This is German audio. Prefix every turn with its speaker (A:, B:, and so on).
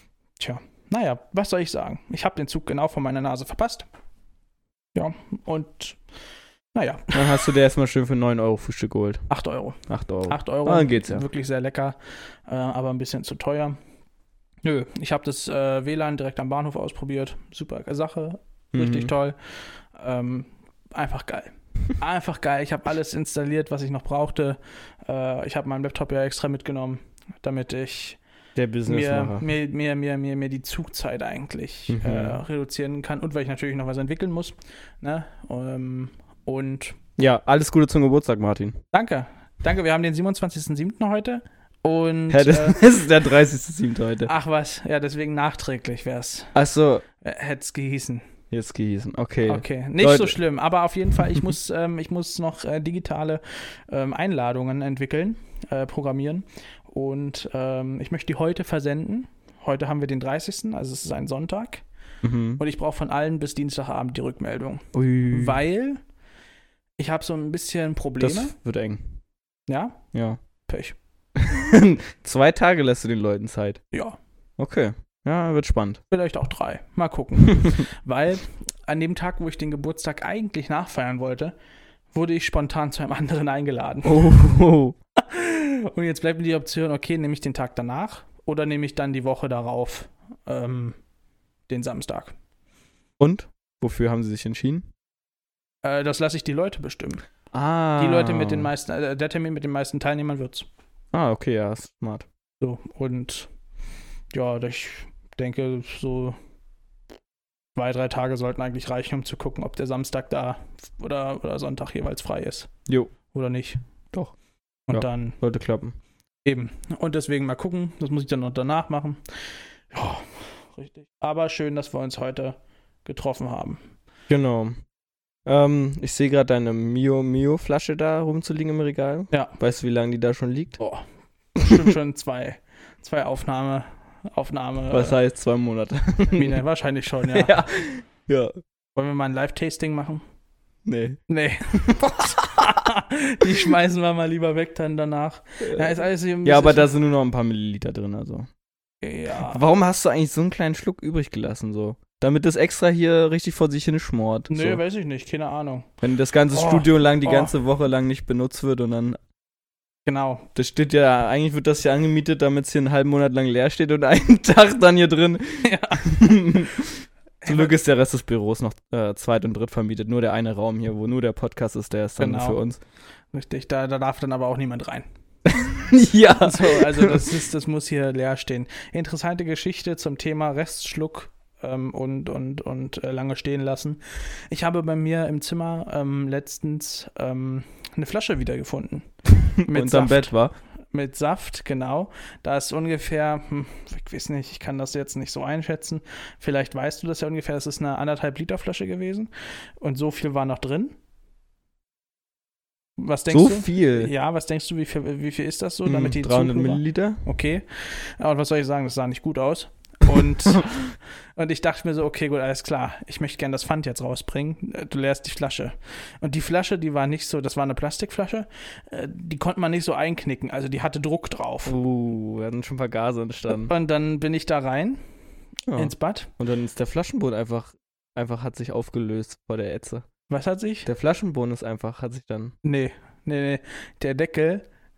A: tja, naja, was soll ich sagen? Ich habe den Zug genau vor meiner Nase verpasst. Ja, und naja,
B: Dann hast du dir erstmal schön für 9 Euro Frühstück geholt.
A: 8 Euro.
B: 8 Euro.
A: 8 Euro.
B: Ah, dann geht's ja.
A: Wirklich sehr lecker, äh, aber ein bisschen zu teuer. Nö, ich habe das äh, WLAN direkt am Bahnhof ausprobiert. Super Sache, richtig
B: Mhm.
A: toll. Ähm, einfach geil. Einfach geil. Ich habe alles installiert, was ich noch brauchte. Äh, ich habe meinen Laptop ja extra mitgenommen, damit ich mir, mir, mir, mir, mir, mir die Zugzeit eigentlich
B: Mhm.
A: äh, reduzieren kann und weil ich natürlich noch was entwickeln muss. Ne? Ähm, und
B: Ja, alles Gute zum Geburtstag, Martin.
A: danke. Danke, wir haben den 27.07. heute. Und
B: Ja, das,
A: äh,
B: das ist der 30.07. heute.
A: ach was, ja, deswegen nachträglich wär's.
B: Achso,
A: Äh, Hätte es gehießen.
B: Jetzt gehießen. Okay.
A: Okay, nicht
B: Leute-
A: so schlimm, aber auf jeden Fall, ich muss, ähm, ich muss noch äh, digitale ähm, Einladungen entwickeln, äh, programmieren und ähm, ich möchte die heute versenden. Heute haben wir den 30., also es ist ein Sonntag
B: Mhm.
A: und ich brauche von allen bis Dienstagabend die Rückmeldung,
B: Ui.
A: weil ich habe so ein bisschen Probleme.
B: das wird eng.
A: ja,
B: Ja.
A: Pech.
B: Zwei Tage lässt du den Leuten Zeit.
A: Ja,
B: Okay. Ja, wird spannend.
A: vielleicht auch drei. Mal gucken. weil an dem Tag, wo ich den Geburtstag eigentlich nachfeiern wollte, wurde ich spontan zu einem anderen eingeladen.
B: oh.
A: Und jetzt bleibt mir die Option, okay, nehme ich den Tag danach oder nehme ich dann die Woche darauf ähm, den Samstag.
B: Und? Wofür haben sie sich entschieden?
A: Äh, das lasse ich die Leute bestimmen.
B: Ah.
A: Die Leute mit den meisten, äh, der Termin mit den meisten Teilnehmern wird's.
B: Ah, okay, ja, smart.
A: So, und ja, ich denke, so zwei, drei Tage sollten eigentlich reichen, um zu gucken, ob der Samstag da oder, oder Sonntag jeweils frei ist.
B: Jo,
A: Oder nicht.
B: Doch.
A: Und
B: Ja.
A: dann
B: sollte klappen.
A: eben. Und deswegen mal gucken. Das muss ich dann noch danach machen. Ja, richtig. Aber schön, dass wir uns heute getroffen haben.
B: Genau. Ähm, ich sehe gerade deine Mio Mio Flasche da rumzuliegen im Regal.
A: Ja.
B: Weißt du, wie lange die da schon liegt?
A: Boah. Bestimmt schon zwei, zwei Aufnahme, Aufnahme.
B: Was heißt zwei Monate?
A: Mine, wahrscheinlich schon, ja.
B: ja. Ja.
A: Wollen wir mal ein Live-Tasting machen?
B: Nee.
A: Nee. Die schmeißen wir mal lieber weg dann danach. Ja, ist alles
B: Ja, aber da sind nur noch ein paar Milliliter drin, also.
A: Ja.
B: Warum hast du eigentlich so einen kleinen Schluck übrig gelassen, so? Damit das extra hier richtig vor sich hin schmort.
A: Nö,
B: so.
A: weiß ich nicht, keine Ahnung.
B: Wenn das ganze
A: Oh,
B: Studio lang die
A: oh.
B: ganze Woche lang nicht benutzt wird und dann.
A: Genau.
B: Das steht ja, eigentlich wird das ja angemietet, damit es hier einen halben Monat lang leer steht und einen Tag dann hier drin.
A: Ja.
B: Zum Glück ist der Rest des Büros noch äh, zweit- und dritt vermietet. Nur der eine Raum hier, wo nur der Podcast ist, der ist dann
A: Genau.
B: für uns.
A: Richtig, da, da darf dann aber auch niemand rein.
B: ja.
A: So, also das, ist, das muss hier leer stehen. Interessante Geschichte zum Thema Restschluck ähm, und, und, und äh, lange stehen lassen. Ich habe bei mir im Zimmer ähm, letztens ähm, eine Flasche wiedergefunden. Mit
B: Unterm
A: Saft.
B: Bett war.
A: Mit Saft, genau. Da ist ungefähr, hm, ich weiß nicht, ich kann das jetzt nicht so einschätzen. Vielleicht weißt du das ja ungefähr. Es ist eine anderthalb Liter Flasche gewesen. Und so viel war noch drin. Was denkst
B: So
A: du?
B: viel.
A: Ja, was denkst du, wie viel, wie viel ist das so,
B: Hm,
A: damit die
B: 300
A: Zuhörer-
B: Milliliter.
A: Okay. Und was soll ich sagen? Das sah nicht gut aus. Und, und ich dachte mir so, okay, gut, alles klar. Ich möchte gerne das Pfand jetzt rausbringen. Du leerst die Flasche. Und die Flasche, die war nicht so, das war eine Plastikflasche, äh, die konnte man nicht so einknicken. Also die hatte Druck drauf.
B: Uh, da sind schon ein paar Gase entstanden.
A: Und dann bin ich da rein
B: Ja.
A: ins Bad.
B: Und dann ist der Flaschenboden einfach, einfach hat sich aufgelöst vor der Ätze.
A: Was hat sich?
B: Der Flaschenboden ist einfach, hat sich dann.
A: Nee, nee, nee. Der Deckel,